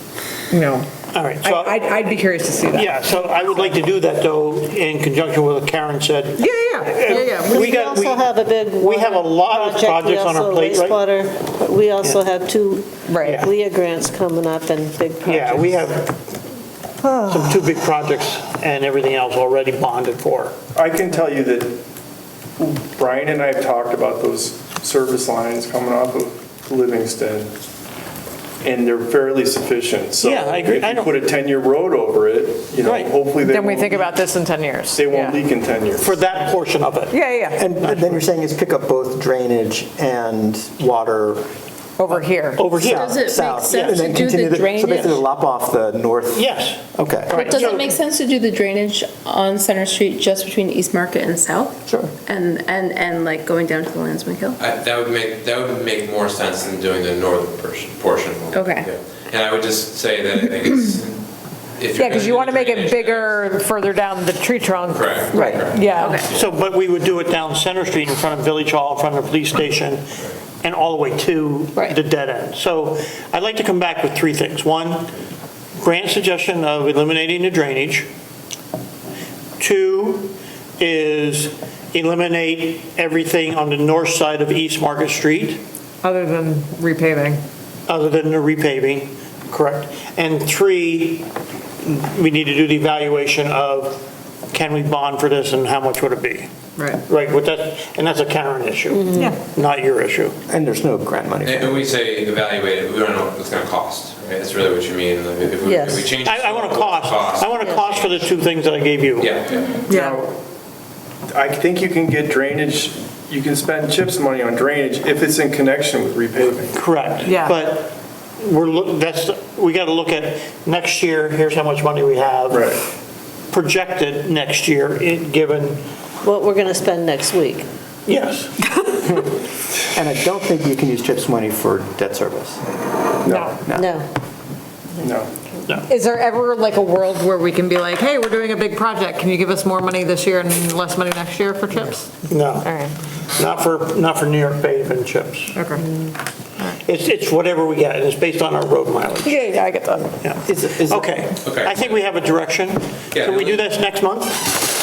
You know, All right, I- so. I'd, I'd be curious to see that. Yeah, so I would like to do that, though, in conjunction with what Karen said. Yeah, yeah, yeah, yeah. We- We We got, we, also have a big. we have a lot of water project, projects on our plate, right? We also have wastewater, we also have two Right. LEA grants coming up and big projects. yeah, we have some two big projects and everything else already bonded for. I can tell you that Brian and I have talked about those service lines coming off of Livingston, and they're fairly sufficient, so. Yeah, I agree. I If don't- you put a 10-year road over it, you know, Right. hopefully they Then we won't think leak- about this in 10 years. They won't Yeah. leak in 10 years. for that portion of it. Yeah, yeah, yeah, And then you're saying is pick up both drainage and water over here. Over here, Does it make south. and sense then to do the continue So drainage? basically lop off the north. yes. Okay. Right, But does so- it make sense to do the drainage on Center Street just between East Market and South? Sure. And, and, and like going down to the Landsman Hill? I- That would make, that would make more sense than doing the northern portion- portion. Okay. Yeah. And I would just say that I think it's, if you're Yeah, because you gonna want do to make it drainage, bigger further down the tree trunk. Correct. Right. correct. Yeah. So, but we would do it down Center Street in front of Village Hall, in front of the police station, and all the way to Right. the dead end. So I'd like to come back with three things. One, Grant's suggestion of eliminating the drainage. Two is eliminate everything on the north side of East Market Street, Other than repaving. other than the repaving, correct? And three, we need to do the evaluation of, can we bond for this and how much would it be? Right. Right, but that, and that's a Karen Mm-hmm. issue, Yeah. not your issue. And there's no grant money. for And it. and we say evaluate it, we don't know what it's gonna cost, right? That's really what you mean, like, if we, if we Yes. change. I, I want a the cost, I want a cost for the two things that I gave you. Yeah, yeah. Yeah. I think you can get drainage, you can spend CHIPS money on drainage if it's in connection with repaving. Correct. Yeah. But we're, look. that's, we got to look at next year, here's how much money we have. Right. Projected next year, it- given, What we're going to spend next week. yes. And I don't think you can use CHIPS money for debt service. No. No. No. Is there ever like a world where we can be like, hey, we're doing a big project, can you give us more money this year and less money next year for chips? All No, right, not for, not for New York paving chips. okay. It's, it's whatever we get, and it's based on our road mileage. Yeah, yeah, I get that. Yeah. Is it- is it- Okay. Okay. I think we have a direction. Yeah. Can we do this next month?